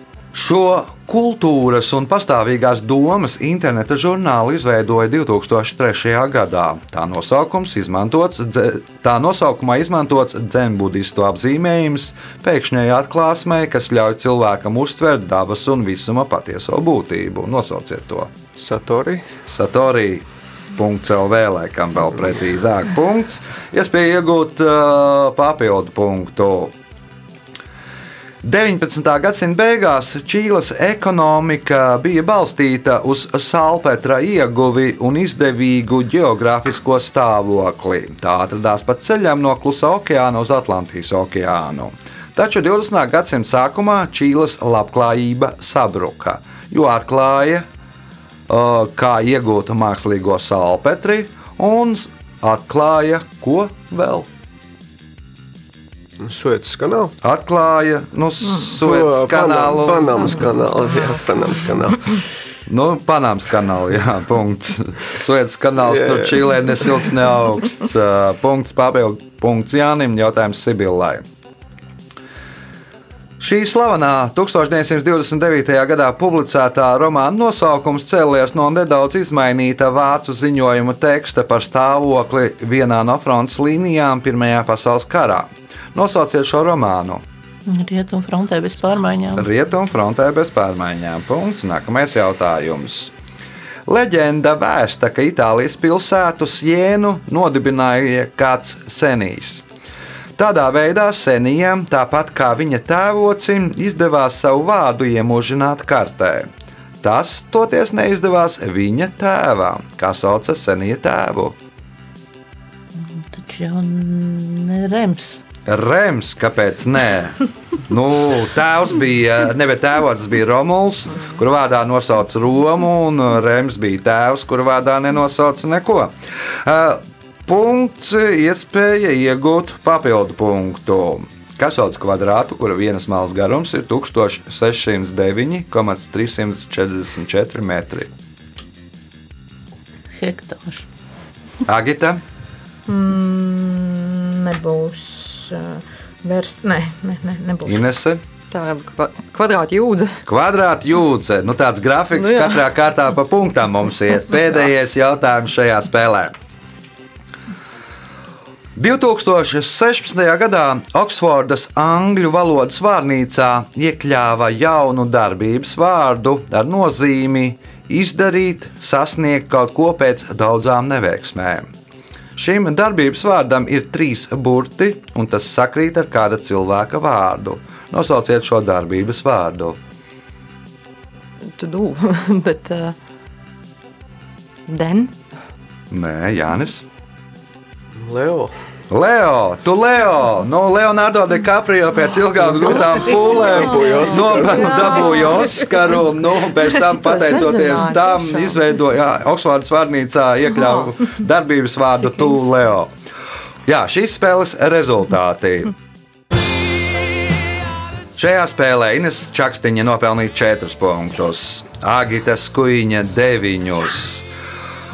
Šo kultūras un pastāvīgās domas interneta žurnālu izveidoja 2003. gadā. Tā, izmantots, tā nosaukumā izmantots dzenbudistu apzīmējums pēkšņai atklāsmei, kas ļauj cilvēkam uztvert dabas un visuma patieso būtību. Nosauciet to! Satori. Satorī. .CLV, laikam, vēl precīzāk. Punkts. Iespēja iegūt uh, papildu punktu. 19. gadsimta beigās Čīles ekonomika bija balstīta uz salpetra ieguvi un izdevīgu geogrāfisko stāvokli. Tā atradās pa ceļam no Klusā okeāna uz Atlantijas okeānu. Taču 20. gadsimta sākumā Čīles labklājība sabruka, jo atklāja, uh, kā iegūt mākslīgo salpetri un atklāja, ko vēl Suecas kanāla. atklāja nu, Suecas kanālu. Panamas kanāla. Jā, Panamas kanāla. Nu, Panāmas kanāla, jā, punkts. Suecas kanāls Jā, tur jā. Čīlē ne silts, ne augsts. Uh, Punkts papildu punkts Jānim, jautājums Sibillai. Šī slavenā 1929. gadā publicētā romāna nosaukums cēlies no nedaudz izmainīta vācu ziņojuma teksta par stāvokli vienā no frontes līnijām Pirmajā pasaules karā. Nosauciet šo romānu. Rietumu frontē bez pārmaiņām. Rietumu frontē bez pārmaiņām. Punkts. Nākamais jautājums. Leģenda vēsta, ka Itālijas pilsētu Sienu nodibināja kāds senijs. Tādā veidā senijam, tāpat kā viņa tēvocim, izdevās savu vārdu iemūžināt kartē. Tas toties neizdevās viņa tēvam, kā sauca senija tēvu. Taču jau ne rems. Rems, kāpēc nē? Nu, tēvs bija, nevis tēvots bija Romuls, kur vārdā nosauca Romu, un Rems bija tēvs, kur vārdā nenosauca neko. Uh, Punkts, iespēja iegūt papildu punktu. Kas sauc kvadrātu, kura vienas malas garums ir 1609,344 metri? Hektārs. Agita, Mm, nebūs vērsts. Nē, ne, ne, nebūs. Inese. Tā ir kva- kvadrāta jūdze. Kvadrāta jūdze. Nu, tāds grafiks Nu jā. katrā kārtā pa punktām mums ir. Pēdējais jautājums šajā spēlē. 2016. gadā Oksfordas angļu valodas vārnīcā iekļāva jaunu darbības vārdu ar nozīmi izdarīt, sasniegt kaut ko pēc daudzām neveiksmēm. Šim darbības vārdam ir trīs burti, un tas sakrīt ar kāda cilvēka vārdu. Nosauciet šo darbības vārdu. Tu du, bet. Uh, Den. Nē, Jānis. Leo. Leo, tu Leo, no Leonardo DiCaprio pēc ilgām grūtām pūlēm dabūja Oskaru. Nu, pēc tam, pateicoties tam, izveidoja Oksfordas vārnīcā iekļāvu darbības vārdu tu Leo. Jā, šīs spēles rezultāti. Šajā spēlē Ines Čakstiņa nopelnīja 4 punktus, Agita Skuiņa 9.